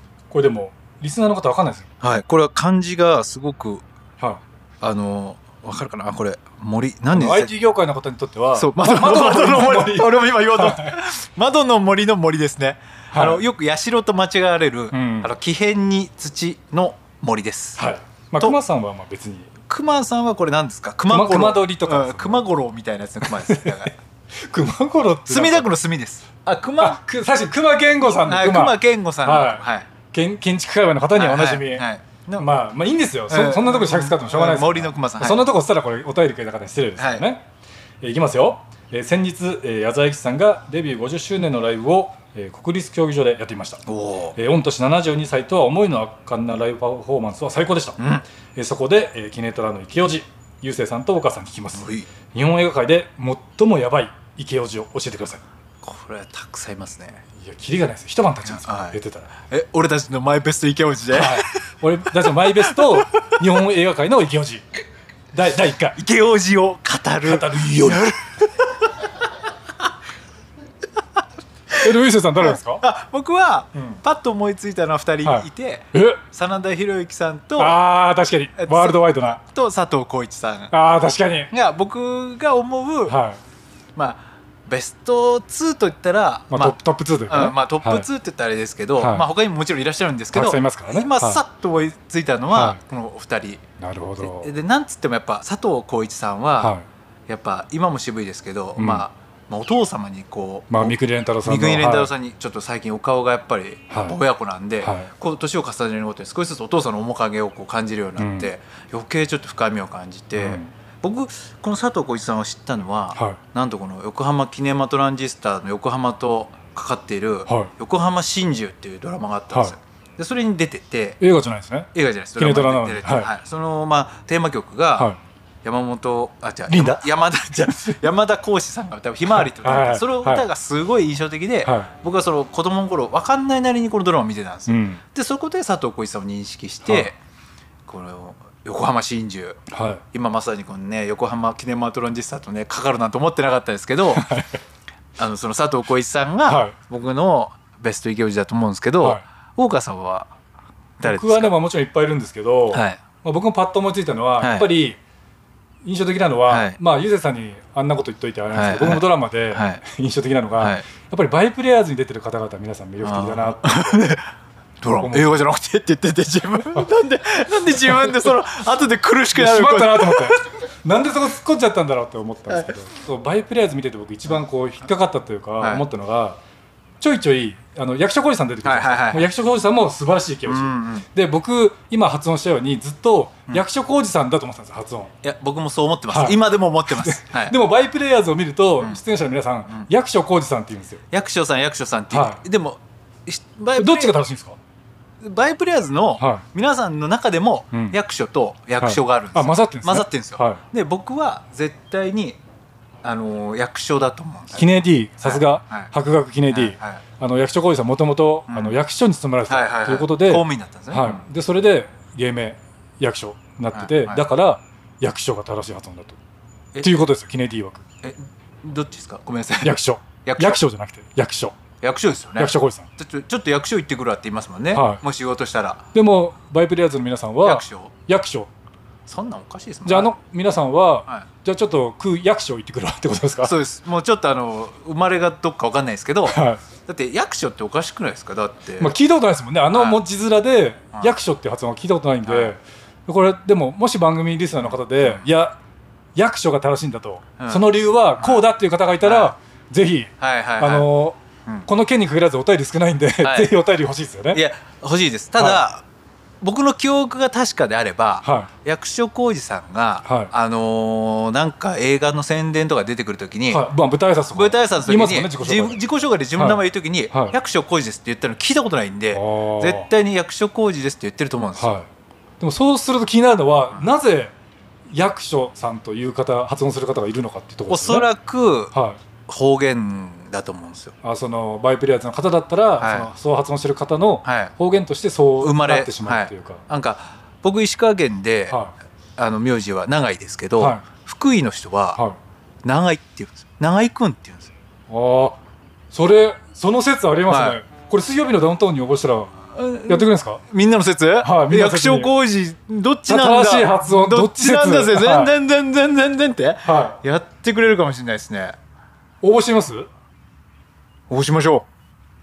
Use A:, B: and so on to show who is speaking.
A: これでも、リスナーの方わかんないですよ。
B: はい。これは漢字がすごく、
A: はい。
B: あの、わかるかなあこれ、森。何
A: あ
B: で
A: の
B: す
A: IT 業界の方にとっては、
B: そう、
A: ま
B: 窓
A: 窓
B: 窓の
A: の
B: 森。
A: 森。
B: 俺も今言おうと思った。窓の森の森ですね。
A: はい
B: あの、よく社と間違われる、
A: ん
B: あの、木片に土の森です。
A: はい。まあ、
B: と
A: 熊さんはまあ別に、
B: 熊さんはこれ何ですか
A: 熊
B: 熊五郎
A: 熊取とか
B: うん熊五郎みたいなやつの 熊です。だから
A: 熊五郎ってなんか。
B: 墨田区の墨です。あ、熊、
A: あ
B: は、
A: く最初、熊健吾さんの
B: い
A: 熊
B: 熊、健吾さんの。
A: はい
B: はい。
A: 建建築界隈の方にはおなじみ。
B: はいはいの
A: まあ、まあいいんですよ。そ,、
B: うん
A: そんなとこで尺使ってもしょうがないですから。
B: 森の熊さんはい
A: そんなとこしたらこれお便りくれた方に失礼ですからね。、
B: はい
A: えーいきますよ。えー先日、えー、矢沢永吉さんがデビュー50周年のライブを、えー国立競技場でやっていました。
B: おおー。
A: えー御年72歳とは思いの圧巻なライブパフォーマンスは最高でした、
B: ん
A: えーそこで、えー、キネトラの池オジゆうせいさんと岡さん聞きます
B: おい
A: 日本映画界で最もやばい池オジを教えてください
B: これはたくさんいますね。
A: いやキリがないですよ一晩経っちゃうんですよ、
B: はい
A: 言ってたら、
B: え、俺たちのマイベスト池王子 で。
A: はい、俺たちのマイベスト日本映画界の池オジ第第1回
B: 池王子を語る。
A: 語るよりえでゆうせいさん誰ですか
B: あ、僕は
A: ん、
B: パッと思いついたのは二人いて、
A: え
B: 真田広之さんと、
A: あー確かに
B: えっと
A: ワールドワイドな
B: と佐藤浩市さん
A: あー確かに
B: が僕が思う、
A: はい
B: まあベスト2といったら、
A: まあ、トップトップ2というか、ね
B: うんまあ、トップ
A: はい
B: 2って言ったらあれですけど、
A: はい
B: まあ、他にももちろんいらっしゃるんですけど
A: たくさんいますからね
B: 今
A: はい
B: さっと思いついたのは、
A: はい
B: このお二人
A: なるほど
B: で。でなんつってもやっぱ佐藤浩市さんは、
A: は
B: やっぱ今も渋いですけど、
A: うん
B: まあ、まあお父様にこ
A: い。
B: う、
A: まあ三國連太郎さんの。
B: 三國連太郎さ
A: ん。
B: んにちょっと最近お顔がやっぱり
A: はい
B: 親子なんで、
A: はい
B: こう年を重ねるごとに少しずつお父さんの面影をこう感じるようになって、余計ちょっと深みを感じて、
A: うん
B: 僕この佐藤浩市さんを知ったのは、
A: はい
B: なんとこの横浜キネマトランジスタの横浜とかかっている
A: はい
B: 「横浜真珠」っていうドラマがあったんですよ。
A: は
B: でそれに出てて
A: 映画じゃないですね。
B: 映画じゃないです
A: キネトラなの
B: に
A: に
B: 出てて、
A: はい
B: はいその、まあ、テーマ曲が、
A: は
B: 山本あ違う
A: リンダ
B: 山山田じゃ山田浩志さんが歌う「ひまわり」と歌って、
A: はいはい
B: その歌がすごい印象的で、
A: はい
B: 僕はその子供の頃分かんないなりにこのドラマを見てたんです
A: い。う
B: よ、
A: ん。
B: でそこで佐藤浩市さんを認識して、
A: はい
B: この横浜真珠
A: はい。
B: 今まさにこのね横浜キネマトロンジスタとねかかるなんて思ってなかったですけどあのその佐藤浩市さん
A: は
B: が
A: い
B: 僕のベストイケオジだと思うんですけど、
A: はい
B: 大川さんは誰です
A: 僕
B: か
A: はねまあもちろんいっぱいいるんですけど、
B: はい
A: まあ僕もパッと思いついたのは
B: はい
A: やっぱり印象的なのは、
B: はい
A: まあゆうせいさんにあんなこと言っといてあれなんですけど、
B: はい
A: 僕もドラマで、
B: はい
A: 印象的なのが、
B: はい
A: やっぱりバイプレイヤーズに出てる方々皆さん魅力的だなって。
B: ドラマ映画じゃなくてって言ってて自分なんでなんで自分でそ の後で苦しくな
A: し
B: る
A: ま
B: こ
A: っ
B: と
A: たなと思ってなんでそこ突っ込んじゃったんだろうって思ったんですけど、そうバイプレイヤーズ見てて僕一番こう引っかかったというか
B: はい
A: 思ったのが、ちょいちょいあの役所広司さん出てくるじゃないですか
B: はいはいはい
A: もう役所広司さんも素晴らしい気持ち、
B: うんうん
A: で僕今発音したようにずっと役所広司さんだと思ってたんですよ発音、
B: いや僕もそう思ってます、
A: はい
B: 今でも思ってます、はい、
A: でもバイプレイヤーズを見ると、出演者の皆さん、役所広司さんって言うんですよ
B: 役所さん役所さんっていう、
A: は
B: でもしバイプレ
A: どっちが楽しいんですか
B: バイプレイヤーズの
A: は
B: 皆さんの中でも
A: うん
B: 役所と役所があるんですよ、
A: はいあ混ざってんですね
B: 混ざってんですよ、
A: は
B: で僕は絶対にあのー役所だと思うんです
A: キネ D さすが
B: はい
A: 博学キネ D、
B: はいはい
A: あの役所広司さんもともとあの役所に勤められて
B: はいはいは
A: た
B: い
A: ということで、
B: 公務員だったんですね、
A: はい、でそれで芸名役所になってて、
B: はいはい
A: だから役所が正しい発音だと。
B: え
A: っていうことですよ、キネディ 枠。
B: えどっちですかごめんなさい
A: 役所。
B: 役
A: 役
B: 所
A: 所じゃなくて、役所。
B: 役所ですよね
A: 役所広司さん。
B: ちょっとちょっと役所行ってくるわって言いますもんね、
A: はい
B: もう仕事したら
A: でも、バイプレイヤーズの皆さんは、
B: 役所
A: 役所
B: そんなんおかしいですもんね
A: じゃあ、あの皆さんは、
B: はい
A: じゃあちょっと空役所行ってくるわって ことですか
B: そうですもうちょっとあの生まれがどっかわかんないですけど、
A: は
B: だって役所っておかしくないですかだって、
A: い。まあ、聞いたことないですもんね。あの
B: はい
A: 文字面で、
B: はい
A: 役所っていう発音は聞いたことないんで、
B: はい
A: これ、でも、もし番組リスナーの方で、いや、役所が正しいんだと、
B: うん
A: その理由はこうだっていう方がいたら、
B: は
A: ぜひ、
B: はいはいはい
A: あのー
B: うん
A: この件に限らずお便り少ないんで、
B: はい
A: ぜひお便り欲しいですよね。
B: いや欲しいですただ、
A: は
B: 僕の記憶が確かであれば、
A: は
B: 役所広司さんが、
A: はい
B: あのーなんか映画の宣伝とか出てくるときに、
A: はい、まあ舞台挨拶とか。
B: 舞台挨拶
A: 言い
B: の
A: ま
B: 時
A: す
B: に
A: もんね、
B: 自
A: 自己紹介で
B: 自己紹介で自分の名前言うときに、
A: はいはい
B: 役所広司ですって言ったの聞いたことないんで
A: あー
B: 絶対に役所広司ですって言ってると思うんですよ、
A: はい。でもそうすると気になるのは、なぜ役所さんという方発音する方がいるのかっていうところ
B: お
A: ですよ
B: そ
A: ね。
B: らく
A: はい。
B: 方言だと思うんですよ
A: あそのバイプレイヤーズの方だったら、
B: はい
A: そのそう発音してる方の
B: はい
A: 方言としてそ
B: 生
A: う
B: まれ
A: なってしまうというか。
B: なんか僕石川県で、
A: は
B: あの名字は長井ですけど、
A: はい
B: 福福井の人は
A: はい
B: 長井って言うんですよ長井くんって言うんですよ
A: ああそれその説ありますね、
B: はい
A: これ水曜日のダウンタウンに応募したらやってくれるんですか
B: みんなの説、
A: はいみんなの
B: 役
A: 説
B: 所広司どっちなんだ
A: 正しい発音
B: どっちなんだぜ
A: どっち説
B: 全然全然全然って、
A: は
B: やってくれるかもしれないですね
A: い応募してみます
B: 応募しましょ